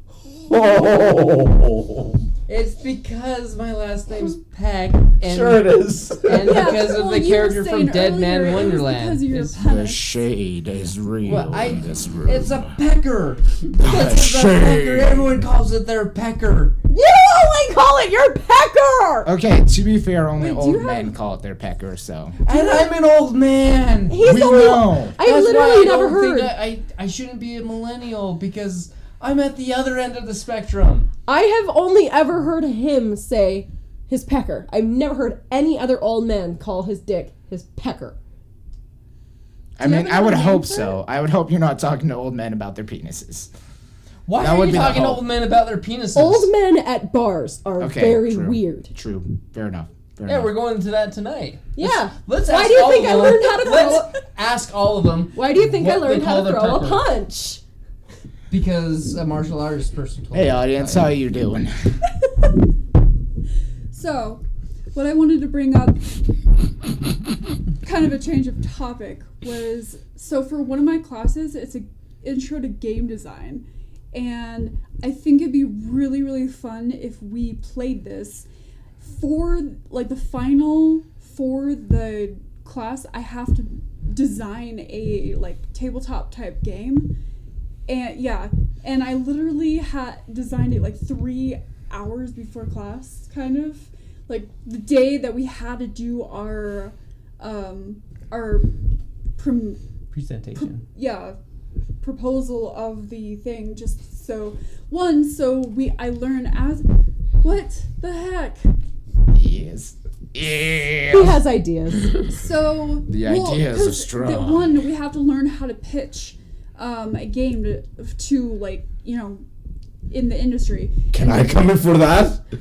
oh, It's because my last Hmm. name's Peck. And sure it is. and Yeah, because of well, the you were character from saying Dead Man earlier it was Wonderland. Because you're It's- a penis. shade is real Well, I- in this room. It's a pecker. This is a shame. pecker. Everyone calls it their pecker. You only call it your pecker! okay, to be fair, only Wait, do you old have- men call it their pecker, so. And I'm an old man. He's we only. know. That's I why literally I never don't heard. Think I, I I shouldn't be a millennial because I'm at the other end of the spectrum. I have only ever heard him say his pecker. I've never heard any other old man call his dick his pecker. I mean, I would hope so. I would hope you're not talking to old men about their penises. Why That are would you be the talking to hope. old men about their penises? Old men at bars are Okay, very true. weird. True. Fair enough. Fair yeah, enough. we're going to that tonight. Yeah. Let's Why ask do you all think of I them- learned how to Let's ask all of them Why do you think I What they learned how call to their throw a pecker. punch? because a martial artist person told Hey, me. audience, how you doing? So, what I wanted to bring up, kind of a change of topic, was so for one of my classes, it's a intro to game design, and I think it'd be really really fun if we played this for like the final for the class. I have to design a like tabletop type game, and yeah, and I literally had designed it like three hours before class, kind of like the day that we had to do our um our prom- Presentation. yeah proposal of the thing just so one so we I learn as what the heck yes. He Yeah. has ideas. so The well, ideas are 'cause strong. that one we have to learn how to pitch um, a game to, to like you know in the industry Can I come in for that?